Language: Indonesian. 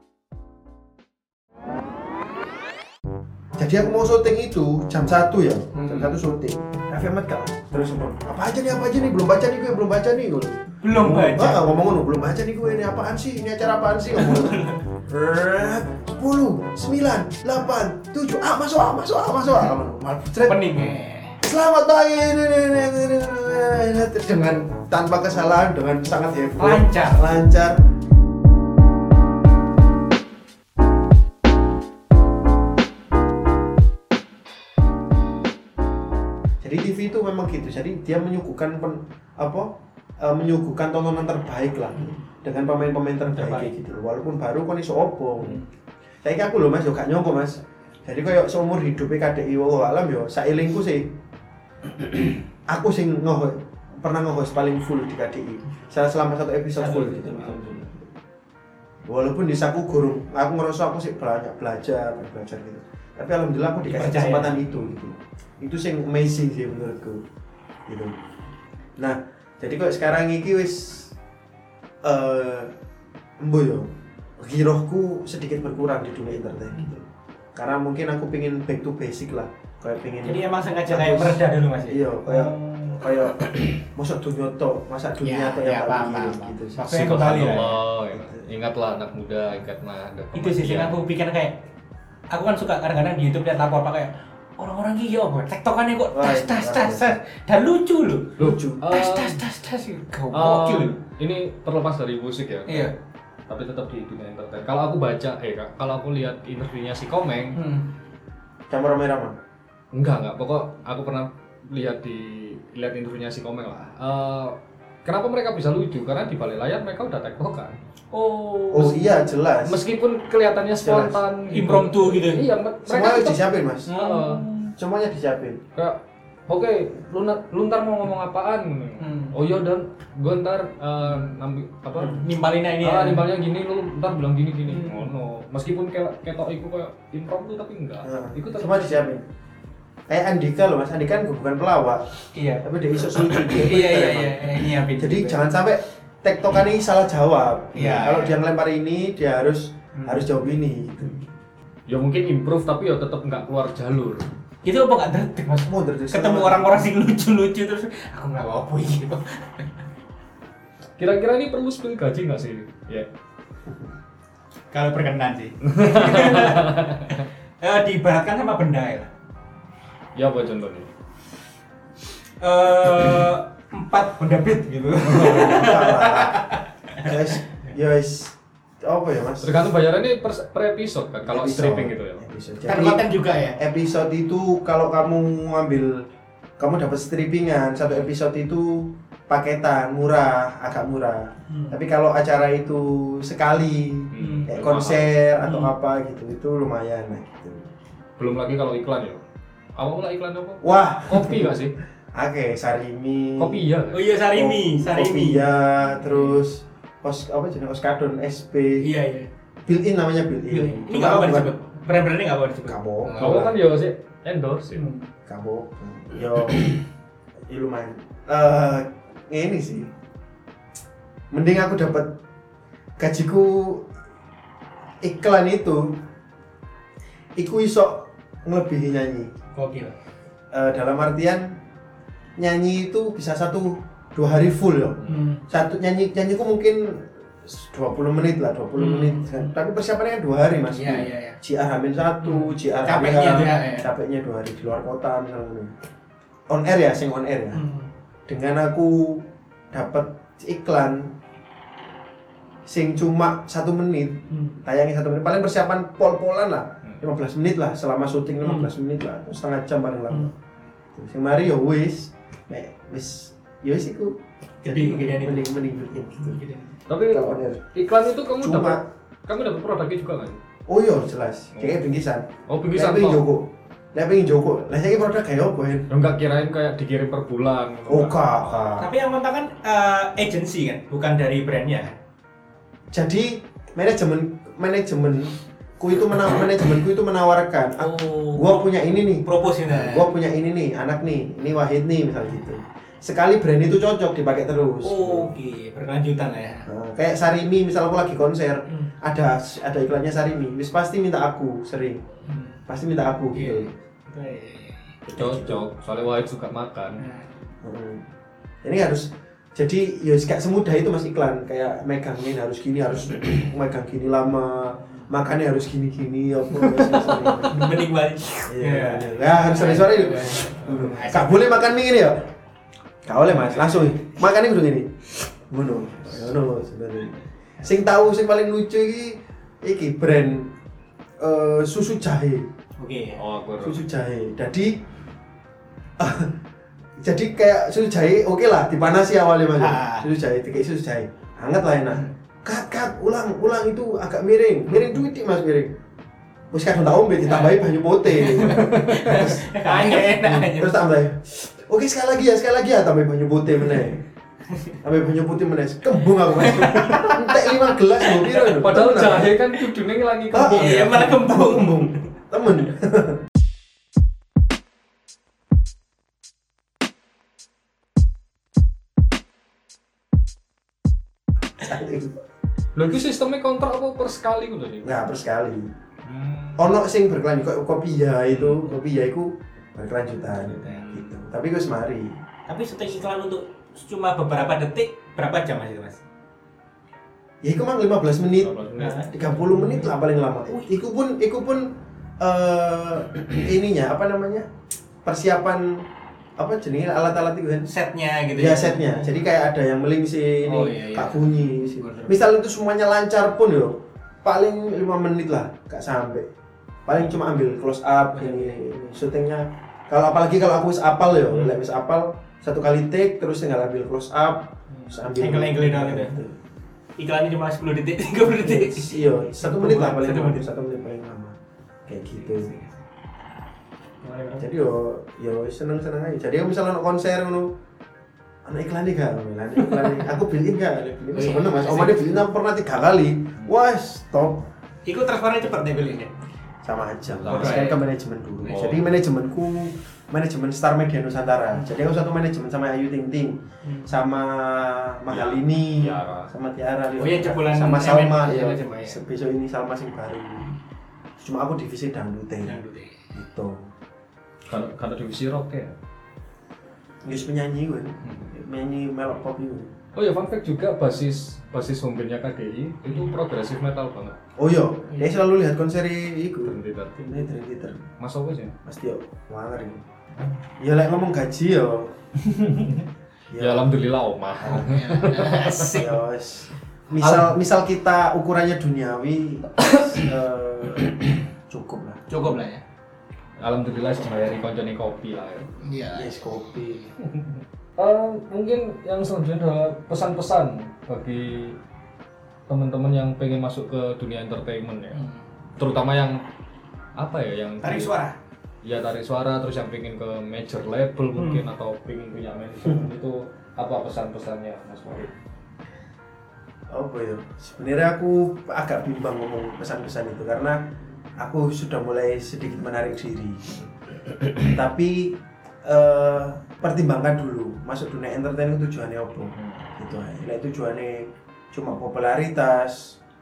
Jadi aku mau syuting itu jam 1 ya, jam Hmm. 1 syuting. Raffi Ahmad gak? Terus Apa aja nih, apa aja nih, belum baca nih gue, belum baca nih gue. Belum baca. Ah, ngomong ngono, belum baca nih gue, ini apaan sih, ini acara apaan sih ngomong. Eh, Red, 10, 9, 8, 7, ah masuk, ah masuk, ah masuk, ah Mal putret. Pening. eh. Selamat pagi, ini, ini, ini, ini, ini, ini, ini. dengan tanpa kesalahan, dengan sangat heboh. Lancar. Lancar. Jadi TV itu memang gitu. Jadi dia menyuguhkan pen- apa? eh, menyuguhkan tontonan terbaik lah dengan pemain-pemain terbaik, Terbaik. gitu. loh. Walaupun baru kan iso opo. Saya aku loh Mas, yo gak nyongko Mas. Jadi koyo seumur e hidupe KDI wo alam yo sailingku sih. aku sing ngeho pernah nge-host paling full di KDI. Saya selama satu episode full gitu. Walaupun di saku gurung, aku ngerasa aku sih banyak belajar, banyak belajar gitu. Tapi alhamdulillah aku dikasih Dipercaya. kesempatan itu gitu. Itu sih yang amazing sih menurutku. Gitu. Nah, jadi kok sekarang iki wis eh embo yo girohku sedikit berkurang di dunia entertain gitu. Karena mungkin aku pingin back to basic lah. Kayak pingin Jadi emang sengaja kayak mereda dulu Mas. ya? Iya, kayak Hmm. kayak masa dunia tok, masa dunia Ya, tok ya, yang tak paham, pikir paham, gitu. sih. paham. Saya kembali ya. Subhanallah, ya. Ingatlah anak muda, ingatlah ada itu sih yang Iya. kematian. aku pikir kayak aku kan suka kadang-kadang di YouTube lihat lapor pakai orang-orang gila kok tektokannya kok Wah, tas iya, tas iya. Oh. tas tas dan lucu loh Lucu. tas Eh, tas tas tas eh, Oh. gokil loh ini terlepas dari musik ya, iya tapi tetap di dunia entertain. Kalau aku baca, eh Kak, kalau aku lihat interviewnya si Komeng, hmm. Campur rame-rame. enggak enggak. Pokok aku pernah lihat di lihat interviewnya si Komeng lah. Eh, kenapa mereka bisa lucu? Karena di balik layar mereka udah tektokan. oh Oh iya jelas. Meskipun kelihatannya spontan, gitu. Impromptu gitu. Iya, me- mereka Semuanya tetap- disiapin mas. Hmm. Heeh. Semuanya disiapin. kayak oke lu, na- lu ntar mau ngomong apaan Hmm. oh iya dan gue ntar eh, nambi- apa nimpalinnya Oh, ini ya. ah nimbalnya gini lu ntar bilang gini gini Iya. Hmm. oh no meskipun kayak ketok iku kayak impromptu tapi enggak Iya. Nah, iku tetap semua disiapin. Kayak Andika loh mas, Andika kan bukan pelawak, iya tapi dia isu lucu. iya iya dia pinter, iya emang. iya, nyiapin Jadi jangan sampai tektokan ini salah jawab. Iya, iya. Kalau Hmm. dia ngelempar ini, dia harus harus jawab ini. Gitu. ya mungkin improve tapi ya tetap enggak keluar jalur itu apa gak tertik mas Mau dari sana. ketemu orang-orang sing lucu-lucu terus aku nggak mau apa gitu kira-kira ini perlu spill gaji nggak sih ya kalau berkenan sih Eh, diibaratkan sama benda ya ya apa contohnya eh empat Honda Beat gitu. Guys, ya guys, apa ya mas? tergantung bayarannya per, per episode kan kalau Episode. Hmm. stripping gitu ya Episode. Kan Jadi- konten juga ya. episode itu kalau kamu ngambil kamu dapat strippingan satu episode itu paketan murah agak murah Hmm. tapi kalau acara itu sekali Hmm, kayak mahal. konser atau Hmm. apa gitu itu lumayan nah, gitu. ah. belum lagi kalau iklan ya apa pula iklan apa wah kopi nggak sih oke sarimi kopi ya Oh iya Sarimi, Ko- Sarimi. kopiya, terus os apa jenis oskadon sp Iya iya. built in namanya built Ini in Cuma nggak apa-apa bukan- disebut. Brand-brand ini nggak apa-apa disebut. kamu kamu kan ya sih endorse ya. Hmm. kamu yo ya lumayan Eh, ini sih mending aku dapat gajiku iklan itu iku iso ngelebihi nyanyi Gokil. Eh, dalam artian nyanyi itu bisa satu dua hari full loh Hmm. satu nyanyi nyanyiku mungkin 20 menit lah 20 Hmm. menit tapi persiapannya dua hari mas Iya iya iya. JR Hamin satu, Hmm. JR Capeknya Hamin- juga, ya. capeknya dua hari di luar kota misalnya gitu. on air ya, sing on air ya. Hmm. Dengan aku dapat iklan sing cuma satu menit, Hmm. tayangnya satu menit, paling persiapan pol-polan lah, Hmm. 15 menit lah, selama Hmm. syuting 15 menit lah, atau setengah jam paling lama. Sing mari ya wis, nek wis, ya wis iku jadi Gede-gedean itu. mending mending bikin gitu Tapi Kita on air. iklan itu kamu Cuma- dapat kamu dapat produknya juga kan? oh iya jelas Hmm. kayak bingkisan Oh, bingkisan, tapi Pak. joko lah pengen joko lah saya produk kayak apa ya Ya enggak kirain kayak dikirim per bulan. gitu, oh Kak. kak kak. Tapi yang kontak kan eh, agency kan, bukan dari brandnya kan. jadi manajemen manajemen ku itu mena manajemenku itu menawarkan aku Oh, Iya. gua punya ini nih proporsional. gua punya ini nih anak nih ini Wahid nih misal gitu sekali brand itu cocok dipakai terus Oh, Oke, berkelanjutan lah ya. Nah, kayak Sarimi misal aku lagi konser Hmm. ada ada iklannya Sarimi wis pasti minta aku sering Hmm. pasti minta aku gitu Iya. Baik. Cocok, soalnya Wahid suka makan. Nah, Heeh. Hmm. ini harus jadi ya gak semudah itu mas iklan kayak megang ini harus gini harus megang gini lama makannya harus gini gini apa Mending balik. Iya, ya harus ada suara itu. Gak boleh makan mie ini ya. Gak boleh mas, langsung makannya kudu gini. Ngono, ngono loh sebenarnya. Sing tahu sing paling lucu iki iki brand eh, susu jahe, Oke. Oh, aku harus. susu jahe. Jadi jadi kayak susu jahe oke lah dipanasi awalnya mas. Ah. Susu jahe, kayak susu jahe, hangat lah enak. Kat, kat, ulang, ulang itu agak miring, miring duit mas miring. Wis kadung tak ombe ditambahi banyu pote. Kayaknya enak aja. Terus tambah. Oke sekali lagi ya, sekali lagi ya tambah banyu putih meneh. Tambah banyu putih meneh. Kembung aku mas. Entek lima gelas lho piro lho. Iya, Padahal jahe kan kudune ngelangi Ah, kebun. Iya, malah kembung. Kembung. Temen. Lho itu sistemnya kontrak apa per sekali gitu sih? Nah, per sekali. Ono sing berkelanjut kok kopi ya itu, kopi ya iku berkelanjutan Hmm. gitu. Tapi gue semari. Tapi syuting iklan untuk cuma beberapa detik, berapa jam mas itu mas? Ya iku mang 15 menit. 15 menit. 30 menit lah paling lama. Uh, Iku pun iku pun eh ininya apa namanya? persiapan apa jenenge alat-alat itu kan. Setnya gitu Ya setnya. Jadi kayak ada yang melingsi ini, Oh, iya, iya. Kak Bunyi. sih. Bener. Misal itu semuanya lancar pun yo paling 5 menit lah, gak sampai. Paling cuma ambil close up ini, ini, ini. syutingnya. Kalau apalagi kalau aku wis apal yo, Hmm. lek wis apal satu kali take terus tinggal ambil close up, terus ambil Hmm. Nah, Angle-angle doang gitu ya? Iklannya cuma 10 detik, 30 detik. Iya, satu menit lah paling Satu lama. menit. Iya, Satu menit paling lama. Kayak gitu. Jadi yo yo seneng seneng aja. Jadi misalnya ono konser ngono, ono iklan nih gak? Ono iklan- iklan nih. Aku beliin gak? Beliin Oh iya. Wih. sebenarnya mas. Omade beliin aku pernah tiga kali. Wah stop Ikut transfernya cepet deh belinya. sama aja. Sama Mas aja. kan ke manajemen dulu. Oh. Jadi manajemenku manajemen Star Media Nusantara. Jadi aku satu manajemen sama Ayu Ting Ting, Hmm. sama Mahalini, Tiara. sama Tiara, Oh iya, cepulan sama MN, Salma. ya, iya, Iya. sama, iya. Besok ini Salma sing baru. Cuma aku divisi dangdutin. Ya. gitu Kalau kalau divisi rock ya. Yus penyanyi gue Hmm. penyanyi melok pop itu Oh ya fun fact juga basis basis hombenya KDI itu progresif metal banget. oh iya dia selalu lihat konser iku Berhenti tadi. ini dari Twitter Mas apa sih? pasti yo wanger ini ya Iya. lek ngomong gaji yo Ya alhamdulillah omah. Asik. yo wis. Iya, misal misal kita ukurannya duniawi eh, cukup lah Cukup lah ya. Alhamdulillah dibayari koncone kopi lah ya. Iya. yes kopi Eh, mungkin yang selanjutnya adalah pesan-pesan bagi teman-teman yang pengen masuk ke dunia entertainment ya terutama yang apa ya yang Tarik suara. ya tarik suara terus yang pengen ke major label mungkin atau pengen punya manajemen itu apa pesan-pesannya Mas Wahid? apa ya sebenarnya aku agak bimbang ngomong pesan-pesan itu karena aku sudah mulai sedikit menarik diri tapi eh, pertimbangkan dulu masuk dunia entertainment tujuannya apa gitu aja Nek tujuannya cuma popularitas